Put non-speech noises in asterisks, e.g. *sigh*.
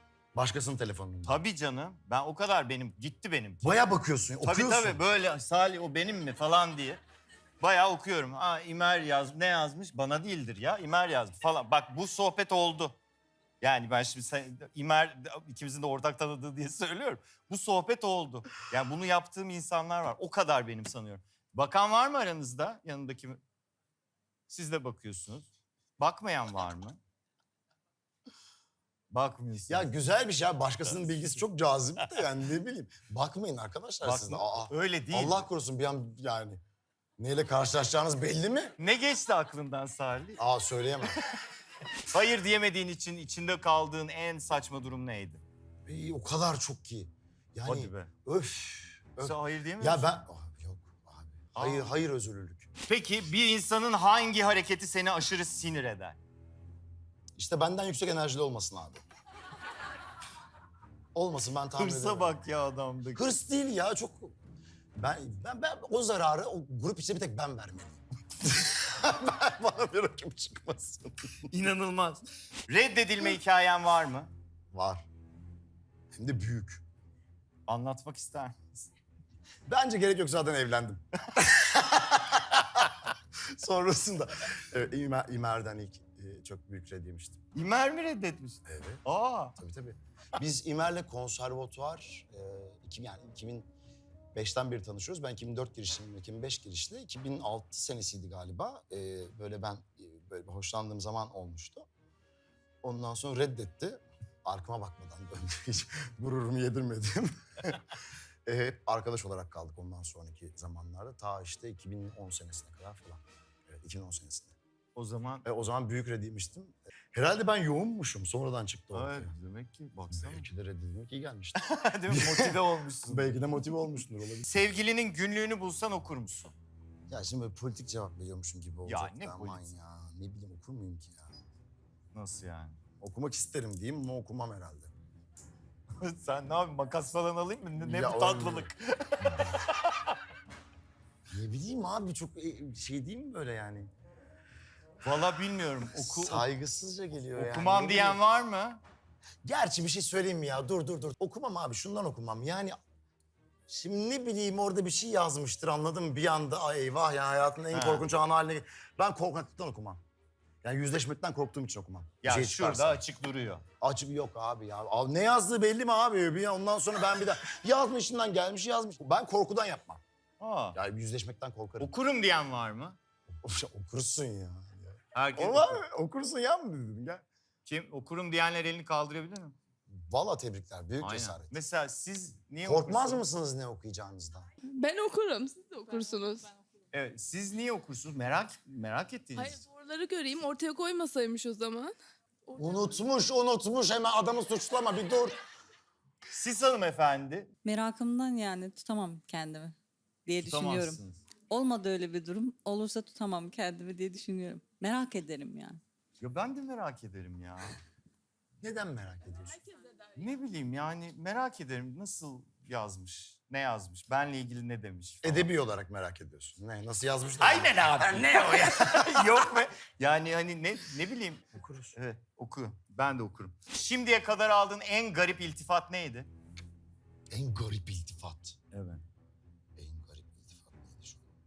Başkasının telefonunda. Tabii canım. Ben o kadar benim gitti benim. Baya bakıyorsun, Tabii okuyorsun. tabii böyle Salih o benim mi falan diye. Bayağı okuyorum. Aa İmer yaz ne yazmış? Bana değildir ya. İmer yazmış falan. Bak bu sohbet oldu. Yani ben şimdi sen, İmer ikimizin de ortak tanıdığı diye *laughs* söylüyorum. Bu sohbet oldu. Yani bunu yaptığım insanlar var. O kadar benim sanıyorum. Bakan var mı aranızda? Yanındaki? Siz de bakıyorsunuz. Bakmayan var mı? Bakmıyorsunuz. Ya güzel bir şey. Başkasının bilgisi çok cazip de yani ne bileyim. Bakmayın arkadaşlar siz de. Bakma- Aa, Öyle değil. Allah korusun bir an yani. Neyle karşılaşacağınız belli mi? Ne geçti aklından Salih? Aa söyleyemem. *laughs* Hayır diyemediğin için içinde kaldığın en saçma durum neydi? İyi, o kadar çok ki. Yani Hadi be. öf. öf. Sen hayır diyemiyor Ya ben Abi yok abi. Hayır Aa. hayır özürlülük. Peki bir insanın hangi hareketi seni aşırı sinir eder? İşte benden yüksek enerjili olmasın abi. Olmasın ben tahmin Hırsa ederim. bak ya adamdaki. Hırs değil ya çok... Ben, ben, ben o zararı o grup içinde bir tek ben vermeliyim. *laughs* Ben- Bana bir rakip çıkmasın. İnanılmaz. Reddedilme hikayen var mı? Var. Hem de büyük. Anlatmak ister misin? Bence gerek yok zaten evlendim. *laughs* Sonrasında evet, İmer, İmer'den ilk e, çok büyük red yemiştim. İmer mi reddetmiş? Evet. Aa. Tabii tabii. Biz İmer'le konservatuvar, e, iki, yani 2005'ten beri tanışıyoruz. Ben 2004 girişliyim, 2005 girişli. 2006 senesiydi galiba. E, böyle ben e, böyle bir hoşlandığım zaman olmuştu. Ondan sonra reddetti. Arkama bakmadan *laughs* döndü. Hiç gururumu yedirmedim. *laughs* e, hep arkadaş olarak kaldık ondan sonraki zamanlarda. Ta işte 2010 senesine kadar falan. Evet, 2010 senesinde. O zaman E, o zaman büyük red yemiştim. Herhalde ben yoğunmuşum. Sonradan çıktı ortaya. evet, demek ki baksana. Belki de reddedilmek iyi gelmişti. *laughs* Değil mi? Motive olmuşsun. Belki de motive olmuştur olabilir. Sevgilinin günlüğünü bulsan okur musun? Ya şimdi böyle politik cevap veriyormuşum gibi olacak. ne da aman politik? ya. Ne bileyim okur muyum ki ya? Nasıl yani? Okumak isterim diyeyim ama okumam herhalde. *laughs* Sen ne yapayım makas falan alayım mı? Ne, ne Ya bu o- tatlılık? *laughs* Ne bileyim abi çok e, şey değil mi böyle yani? Valla bilmiyorum. Oku, Saygısızca geliyor yani. okumam Ne diyen bileyim. var mı? Gerçi bir şey söyleyeyim mi ya? Dur dur dur. Okumam abi şundan okumam. Yani şimdi ne bileyim orada bir şey yazmıştır anladın mı? Bir anda ay eyvah ya hayatın en Ha. korkunç anı haline. Ben korkaklıktan okumam. Yani yüzleşmekten korktuğum için okumam. Bir Ya şey şurada çıkarsa. açık duruyor. Açık yok abi ya. Abi ne yazdığı belli mi abi? Bir ondan sonra ben bir daha *laughs* yazmışından gelmiş yazmış. Ben korkudan yapmam. Aa. Ya yüzleşmekten korkarım. Okurum diyen var mı? Okursun ya. Herkes O var mı? Okursun ya mı dedim gel. Kim okurum diyenler elini kaldırabilir mi? Valla tebrikler. Büyük Aynen. cesaret. Mesela siz niye Korkmaz okursunuz? mısınız ne okuyacağınızdan? Ben okurum, siz de okursunuz. Evet, siz niye okursunuz? Merak merak ettiğiniz. Hayır soruları göreyim, ortaya koymasaymış o zaman. Unutmuş, unutmuş. Hemen adamı suçlama bir dur. Siz hanımefendi Merakımdan yani tutamam kendimi diye düşünüyorum. tutamazsınız. Olmadı öyle bir durum. Olursa tutamam kendimi diye düşünüyorum. Merak ederim yani. Ya ben de merak ederim ya. Neden merak ediyorsun? Ne bileyim yani merak ederim nasıl yazmış, ne yazmış, benle ilgili ne demiş falan. Edebi olarak merak ediyorsun. Ne, nasıl yazmış? da- Aynen abi. ne o ya? *laughs* Yok be. Yani hani ne ne bileyim. Okuruz. Evet oku. Ben de okurum. Şimdiye kadar aldığın en garip iltifat neydi? En garip iltifat. Evet. En garip iltifat neydi şu an?